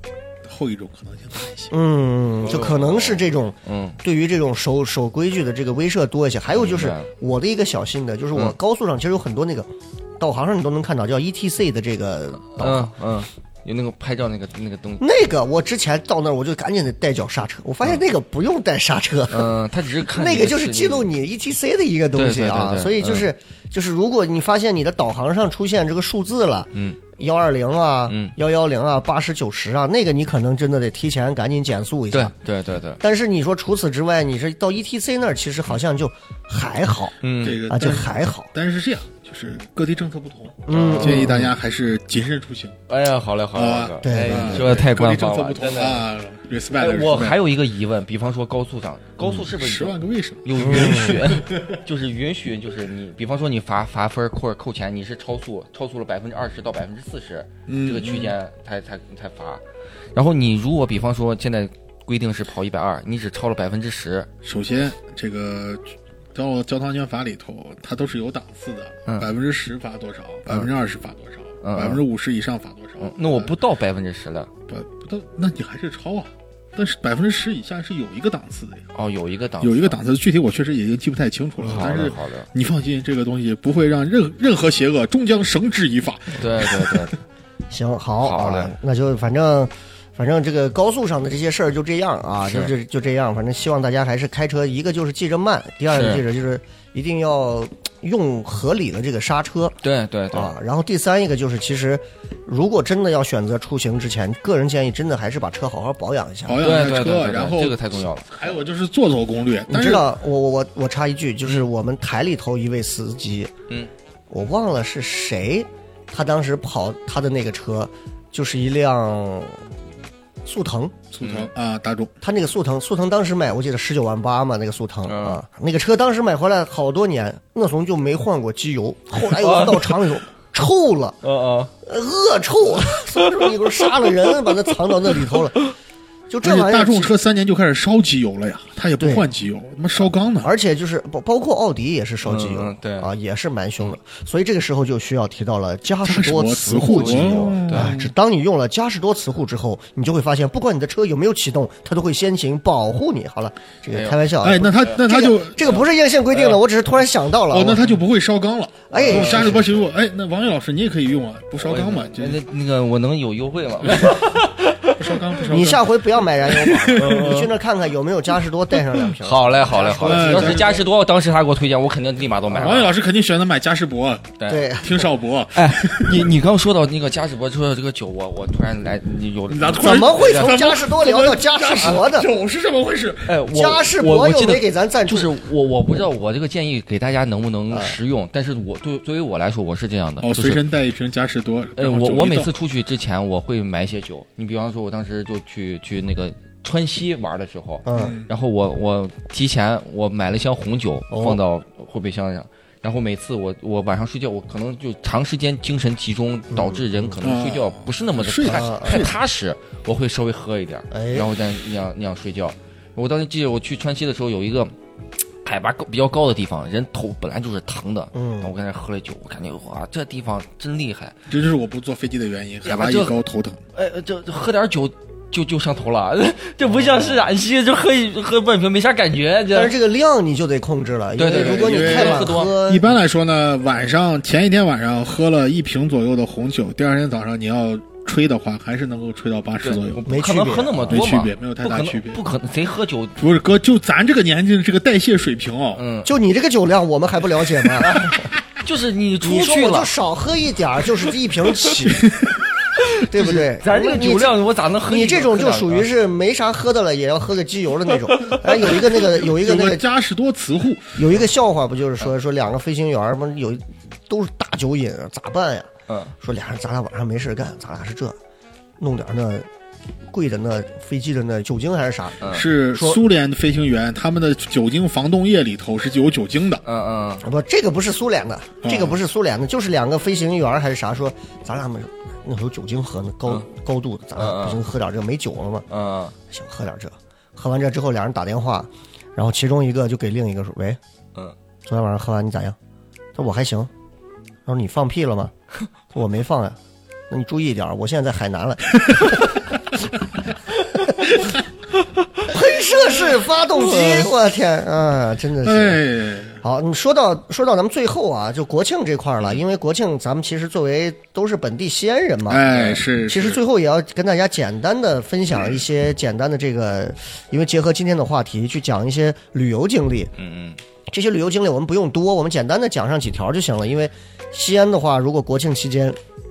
后一种可能性大一些。嗯，就可能是这种。嗯对于这种守守规矩的这个威慑多一些，还有就是明白我的一个小心的，就是我嗯高速上其实有很多那个导航上你都能看到叫 E T C 的这个导航，嗯嗯，有那个拍照那个那个东西，那个我之前到那儿我就赶紧得带脚刹车，我发现那个不用带刹车， 嗯，他只是看那你个的就是视记力录你 E T C 的一个东西啊，对对对对嗯所以就是、就是如果你发现你的导航上出现这个数字了，嗯，幺二零啊，嗯，幺幺零啊，八十九十啊，那个你可能真的得提前赶紧减速一对下。对对对，但是你说除此之外，你是到 E T C 那儿，其实好像就还好、嗯这个啊，就但是还好。但是是这样，就是各地政策不同，嗯建议大家还是谨慎出行。哎呀，好嘞好嘞，啊好嘞对哎对你说的太各地官政方策了不，真同的。啊哎，respect。我还有一个疑问，比方说高速上，高速是不是嗯十有万个为什么，有允 许， 就是允许，就是你，比方说你罚罚分儿或者扣钱，你是超速，超速了百分之二十到百分之四十嗯这个区间才才才罚。然后你如果比方说现在规定是跑一百二，你只超了百分之十，首先这个到交通安全法里头，它都是有档次的，嗯百分之十罚多少，百分之二十罚多少，嗯百分之五十以上罚多少嗯。那我不到百分之十了。不不都，那你还是超啊。但是百分之十以下是有一个档次的呀，哦，有一个档，有一个。档次，具体我确实已经记不太清楚了。好但的是好的，你放心，这个东西不会让任任何邪恶终将绳之以法。对对对，行，好，好嘞啊，那就反正。反正这个高速上的这些事儿就这样啊，就是就就这样。反正希望大家还是开车，一个就是记着慢，第二个是记着就是一定要用合理的这个刹车对对对，啊。然后第三一个就是，其实如果真的要选择出行之前，个人建议真的还是把车好好保养一下。 保养对一对对对下车，对，然后这个太重要了。还有就是做做攻略。你但知是道，我我我我插一句，就是我们台里头一位司机，嗯，我忘了是谁，他当时跑他的那个车，就是一辆速腾，速腾嗯啊，大众他那个速腾，速腾当时买我记得十九万八嘛，那个速腾嗯啊，那个车当时买回来好多年，那从就没换过机油，后来有一次到厂里头。臭了，嗯嗯，呃恶臭了， 所以说一会儿杀了人，把它藏到那里头了。就这而且玩意儿，大众车三年就开始烧机油了呀，它也不对换机油，他妈烧缸呢。而且就是包包括奥迪也是烧机油，嗯嗯对啊，也是蛮凶的。所以这个时候就需要提到了嘉嘉实实多多磁磁护护机油哦。啊只当你用了嘉实多磁护之后，你就会发现，不管你的车有没有启动，它都会先行保护你。好了，这哎个呦开玩笑啊。哎，那他那他就这个这个不是硬性规定呃的，我只是突然想到了。哦，那我他就不会烧缸了。哎哦加士伯奇路，哎，那王宇老师你也可以用啊，不烧缸嘛，就哎那那那个我能有优惠 吗？不烧缸，不烧缸。你下回不要买燃油 宝，你去那儿看看有没有嘉实多带上两瓶。好嘞好嘞好嘞，哎要对是嘉实多，当时他给我推荐，我肯定立马都买了。王宇老师肯定选择买嘉士伯，对，听少博。哎，你你刚说到那个嘉士伯说到这个酒，我我突然来你有你咋突然怎么会从嘉士多聊到嘉士伯 的？酒是这么回事？哎，我嘉士我伯我又记没给得咱赞助，就是我我不知道我这个建议给大家能不能实用，但是我对对于我来说我是这样的，嗯哦，就随是。身带一瓶嘉士多。呃，然后我酒我一每倒次出去之前我会买一些酒，你比方说，我当时就去去那个川西玩的时候，嗯，然后我我提前我买了一箱红酒哦放到后备箱上，然后每次我我晚上睡觉，我可能就长时间精神集中，导致人可能睡觉不是那么的睡太嗯啊太踏实，我会稍微喝一点儿，哎然后再那样那样睡觉。我当时记得我去川西的时候有一个。海拔高比较高的地方，人头本来就是疼的。嗯然后我跟那喝了酒，我感觉哇，这地方真厉害。这就是我不坐飞机的原因，海呀把拔一这高头疼。哎，这这喝点酒就就上头了， 这不像是陕西，就喝一喝半瓶没啥感觉。这但是这个量你就得控制了，因对为对如对果你因为太晚喝多喝，一般来说呢，晚上前一天晚上喝了一瓶左右的红酒，第二天早上你要吹的话，还是能够吹到八十对左右，没不可区能别喝那么没多区嘛，别，没有太不大可区别能，。不可能，谁喝酒？不是哥，就咱这个年纪的这个代谢水平哦，嗯，就你这个酒量，我们还不了解 吗？就是哎你出你说去我了就，少喝一点儿，就是一瓶 起，对不对？咱这个酒量我咋能喝你一个？这种就属于是是没啥喝的了，也要喝个机油的那种。哎，有一个那 个有一个有那个个嘉实多磁护，有一个笑话，不就是说说两个飞行员儿不是有都是大酒瘾，咋办呀？嗯，说俩人咱俩晚上没事干，咱俩是这，弄点儿那贵的那飞机的那酒精还是啥？嗯是说苏联的飞行员他们的酒精防冻液里头是有酒精的。嗯嗯，不，这个不是苏联的，这个不是苏联的，就是两个飞行员儿还是啥说，咱俩没那时候酒精喝那高、高度的，咱俩不行喝点这个没酒了吗？嗯行，喝点这。喝完这之后，俩人打电话，然后其中一个就给另一个说：“喂，嗯，昨天晚上喝完你咋样？”他说：“我还行。”他说：“你放屁了吗？”他说：“我没放呀、那你注意一点儿，我现在在海南了。喷射式发动机，我天啊，真的是。哎，好，你说到说到咱们最后啊，就国庆这块儿了，嗯因为国庆咱们其实作为都是本地西安人嘛，哎，是，其实是嗯最后也要跟大家简单的分享一些简单的这个，因为结合今天的话题去讲一些旅游经历。嗯这些旅游经历我们不用多，我们简单的讲上几条就行了。因为西安的话，如果国庆期间，